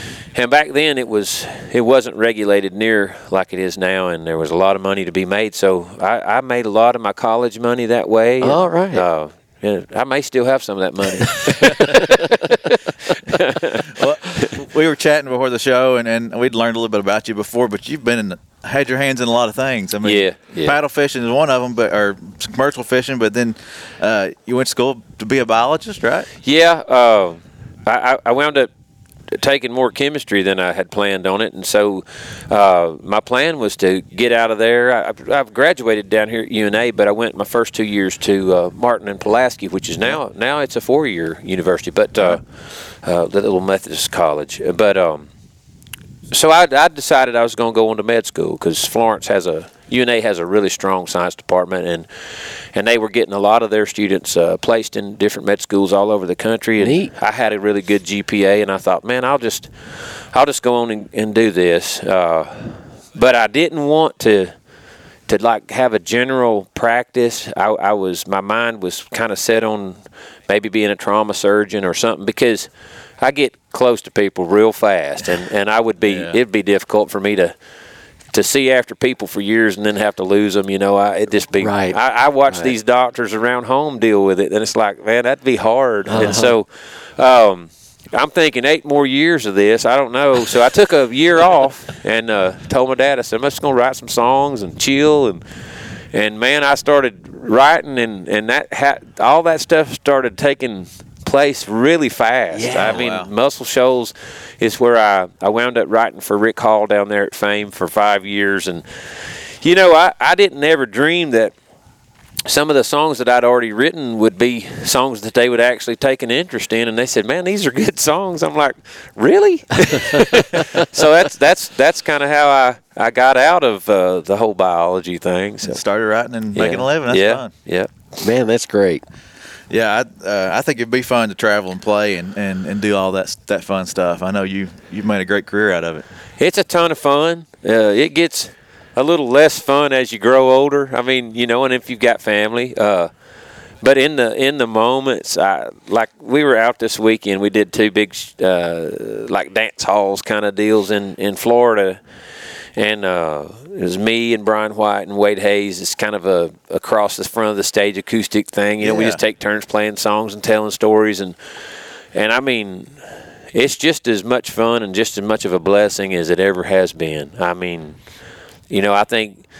And back then it was it wasn't regulated near like it is now, and there was a lot of money to be made. So I, I made a lot of my college money that way. All right. Uh, I may still have some of that money. well, we were chatting before the show, and, and we'd learned a little bit about you before, but you've been in the, had your hands in a lot of things. I mean, yeah, yeah. paddle fishing is one of them, but or commercial fishing. But then uh, you went to school to be a biologist, right? Yeah, uh, I, I wound up taking more chemistry than I had planned on it, and so uh, my plan was to get out of there. I, I've graduated down here at UNA, but I went my first two years to uh, Martin and Pulaski, which is now now it's a four year university, but uh, uh, the little Methodist college. But um, so I, I decided I was going to go into med school because Florence has a UNA has a really strong science department, and and they were getting a lot of their students uh, placed in different med schools all over the country. And Neat. I had a really good GPA, and I thought, man, I'll just I'll just go on and, and do this. Uh, but I didn't want to to like have a general practice. I, I was my mind was kind of set on maybe being a trauma surgeon or something because I get close to people real fast, and, and I would be Yeah. it'd be difficult for me to to see after people for years and then have to lose them. You know, I it just be Right. I, I watch Right. these doctors around home deal with it, and it's like, man, that'd be hard. Uh-huh. And so. Um, I'm thinking eight more years of this. I don't know. So I took a year off and uh, told my dad, I said, I'm just going to write some songs and chill. And and man, I started writing, and and that ha- all that stuff started taking place really fast. Yeah. I mean, Wow. Muscle Shoals is where I I wound up writing for Rick Hall down there at Fame for five years, and you know, I I didn't ever dream that some of the songs that I'd already written would be songs that they would actually take an interest in, and they said, "Man, these are good songs." I'm like, "Really?" so that's that's that's kind of how I I got out of uh, the whole biology thing. So Started writing and making a yeah. living. That's yeah, fun. yeah. Man, that's great. Yeah, I, uh, I think it'd be fun to travel and play and, and, and do all that that fun stuff. I know you you've made a great career out of it. It's a ton of fun. Uh, it gets a little less fun as you grow older. I mean, you know, and if you've got family. Uh, but in the in the moments, I, like we were out this weekend, we did two big uh, like dance halls kind of deals in in Florida, and uh, it was me and Bryan White and Wade Hayes. It's kind of a across the front of the stage acoustic thing. You know, we just take turns playing songs and telling stories, and and I mean, it's just as much fun and just as much of a blessing as it ever has been. I mean, you know, I think.